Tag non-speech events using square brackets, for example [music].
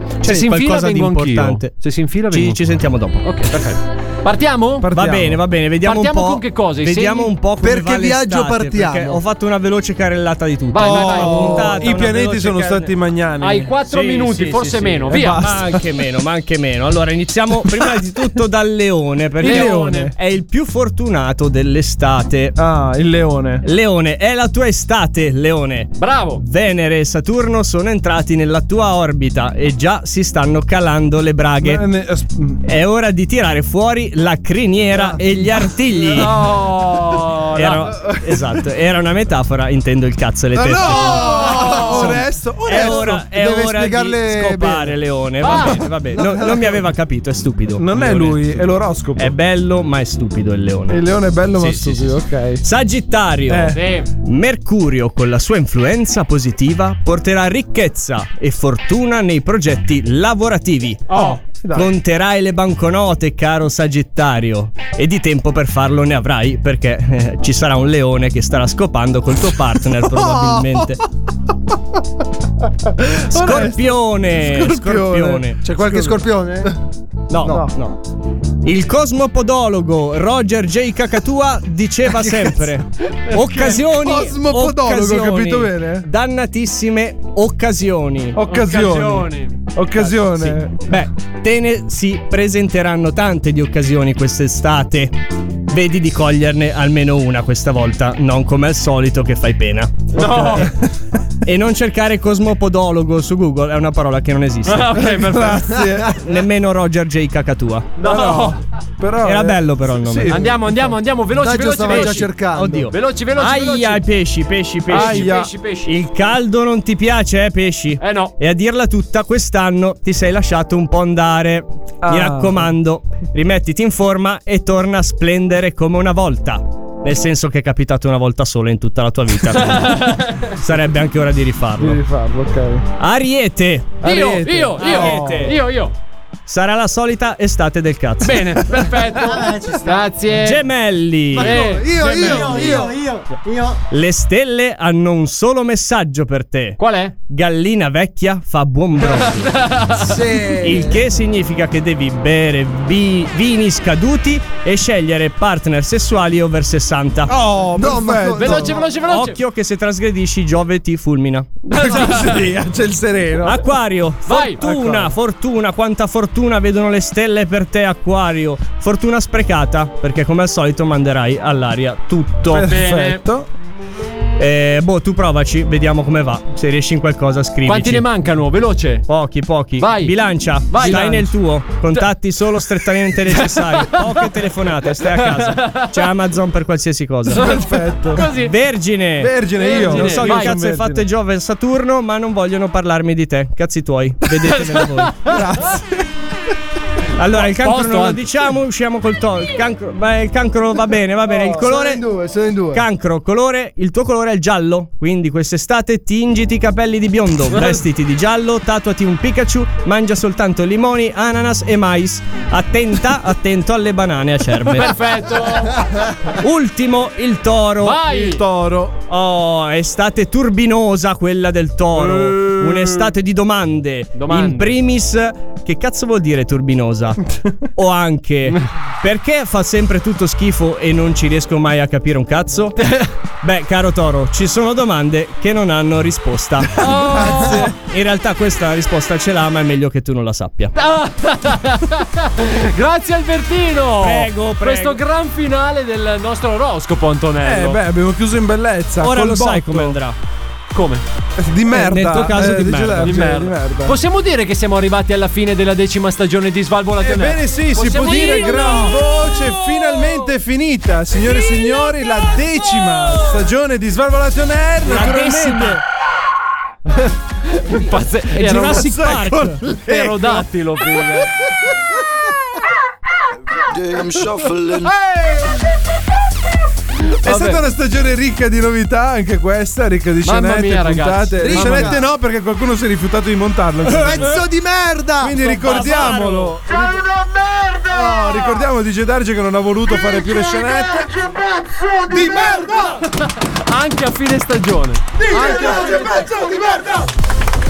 Se si infila, qualcosa di vengo anch'io. importante. Se si infila, vengo ci, ci sentiamo dopo. Ok, perfetto. Partiamo? Va bene, va bene, vediamo Partiamo un po'. con che cosa? I Vediamo segni? un po' come va l'estate, perché ho fatto una veloce carrellata di tutto. Vai, vai, vai. Oh, I pianeti sono stati magnani. Hai quattro minuti, forse meno, via. Ma anche meno, ma anche meno. Allora, [laughs] Oh, iniziamo prima di tutto dal leone, perché Il leone. è il più fortunato dell'estate. Ah, il leone. Leone, è la tua estate, Leone. Eh, Bravo. Venere e Saturno sono entrati nella tua orbita e già si stanno calando le braghe. Ma ne- as- È ora di tirare fuori la criniera e gli artigli. Ah. [laughs] No, Era- no. Esatto, era una metafora, intendo il cazzo e le tette. Onesto, È onesto. ora, è Deve ora spiegarle di scopare bene. Leone. Ah, Va bene, va bene. No, non mi aveva capito, è stupido. Non è Leone lui, stupido. è l'oroscopo. È bello, ma è stupido il leone. Il leone è bello ma Sì, sì, stupido, ok. Sagittario. Eh. Mercurio con la sua influenza positiva porterà ricchezza e fortuna nei progetti lavorativi. Oh, dai. Conterai le banconote, caro Sagittario. E di tempo per farlo ne avrai, perché eh, ci sarà un leone che starà scopando col tuo partner, [laughs] probabilmente. Scorpione! eh, Scorpione. C'è qualche scorpione? No, no. Il cosmopodologo Roger J. Cacatua diceva [laughs] sempre: Perché? Occasioni. Cosmopodologo, occasioni, capito bene? Dannatissime occasioni. Occasioni. Occasione. Sì. Beh, te ne si presenteranno tante di occasioni quest'estate. Vedi di coglierne almeno una questa volta, non come al solito che fai pena. No. E non cercare cosmopodologo su Google è una parola che non esiste. Ah, ok, perfetto. Grazie. Nemmeno Roger J. Cacatua. No, no. Però, eh, Era bello però il nome. Andiamo, andiamo, andiamo, veloci, Daggio veloci, Eh, stava già veloci. cercando. Oddio. Veloci, veloci, veloci. Aia, i pesci, pesci, pesci, Aia. pesci, pesci. Il caldo non ti piace, eh, pesci? Eh no. E a dirla tutta, quest'anno ti sei lasciato un po' andare. Mi [laughs] Ah. raccomando, rimettiti in forma e torna a splendere come una volta. Nel senso che è capitato una volta sola in tutta la tua vita. quindi Sarebbe anche ora di rifarlo. Devi farlo, ok. Ariete. Io, Ariete. io, io, Ariete. io, Sarà la solita estate del cazzo. Bene, perfetto. [laughs] Grazie. Gemelli. Eh, Io, io, gemelli. io, io, io. Le stelle hanno un solo messaggio per te. Qual è? Gallina vecchia fa buon bronzo. Sì. Il che significa che devi bere vi- vini scaduti e scegliere partner sessuali over 60. Oh, No, ma perfetto. co- Veloce, veloce, veloce. Occhio che se trasgredisci Giove ti fulmina. C'è il sereno. Acquario, Vai. fortuna, Acquario. fortuna, quanta fortuna vedono le stelle per te, Acquario. Fortuna sprecata, perché come al solito manderai all'aria tutto. Perfetto. Eh, boh, tu provaci, vediamo come va. Se riesci in qualcosa, scrivici. Quanti ne mancano? Veloce. Pochi, pochi. Vai. Bilancia, Vai. Cioè- stai Bilancia. nel tuo. Contatti solo [laughs] strettamente necessari. Poche telefonate, stai a casa. C'è Amazon per qualsiasi cosa. Perfetto. Così. Vergine. Vergine, io. Non so che Vai. cazzo è Vergine. fatto Giove e Saturno, ma non vogliono parlarmi di te. Cazzi tuoi. Vedetene [laughs] voi. Allora, il cancro Posto, non lo anzi. diciamo, usciamo col toro. Il cancro, beh, il cancro va bene, va bene. No, il colore. sono in due, sono in due. Cancro, colore, il tuo colore è il giallo. Quindi quest'estate tingiti i capelli di [laughs] biondo, vestiti di giallo, tatuati un Pikachu, mangia soltanto limoni, ananas e mais. Attenta, attento alle banane acerbe. [laughs] Perfetto. Ultimo, il toro. Vai! Il toro. Oh, estate turbinosa quella del toro. Eh. Un'estate di domande. Domande. In primis, che cazzo vuol dire [laughs] turbinosa? o anche, perché fa sempre tutto schifo e non ci riesco mai a capire un [laughs] cazzo? Beh, caro toro, ci sono domande che non hanno [laughs] risposta. Oh. In realtà questa risposta ce l'ha, ma è meglio che tu non la sappia. [laughs] Grazie Albertino. Prego, prego. Questo gran finale del nostro oroscopo, Antonello. Eh, beh, abbiamo chiuso in bellezza. Ora col lo sai botto. come andrà. Come? Di merda. Nel tuo caso eh, di, di merda. merda, Di sì, merda. di merda. Possiamo dire che siamo arrivati alla fine della decima stagione di Svalvolazione? Ebbene sì, si può dire gran voce, finalmente è finita. Signore e signori, la decima stagione di Svalvolation Air. La Naturalmente. decima. [laughs] Pazze- È era un- Jurassic Park. [laughs] Pterodattilo, figa. È stata una stagione ricca di novità, anche questa, ricca di Mamma scenette, mia, ragazzi. puntate. Mamma Scenette mia. no, perché qualcuno si è rifiutato di montarlo. [laughs] Cioè, Pezzo di merda! Quindi ricordiamolo. Sono una merda! No, ricordiamo di Gedarge che non ha voluto fare più le scenette. Pezzo di merda! Anche a fine stagione. Anche a fine- Pezzo di merda!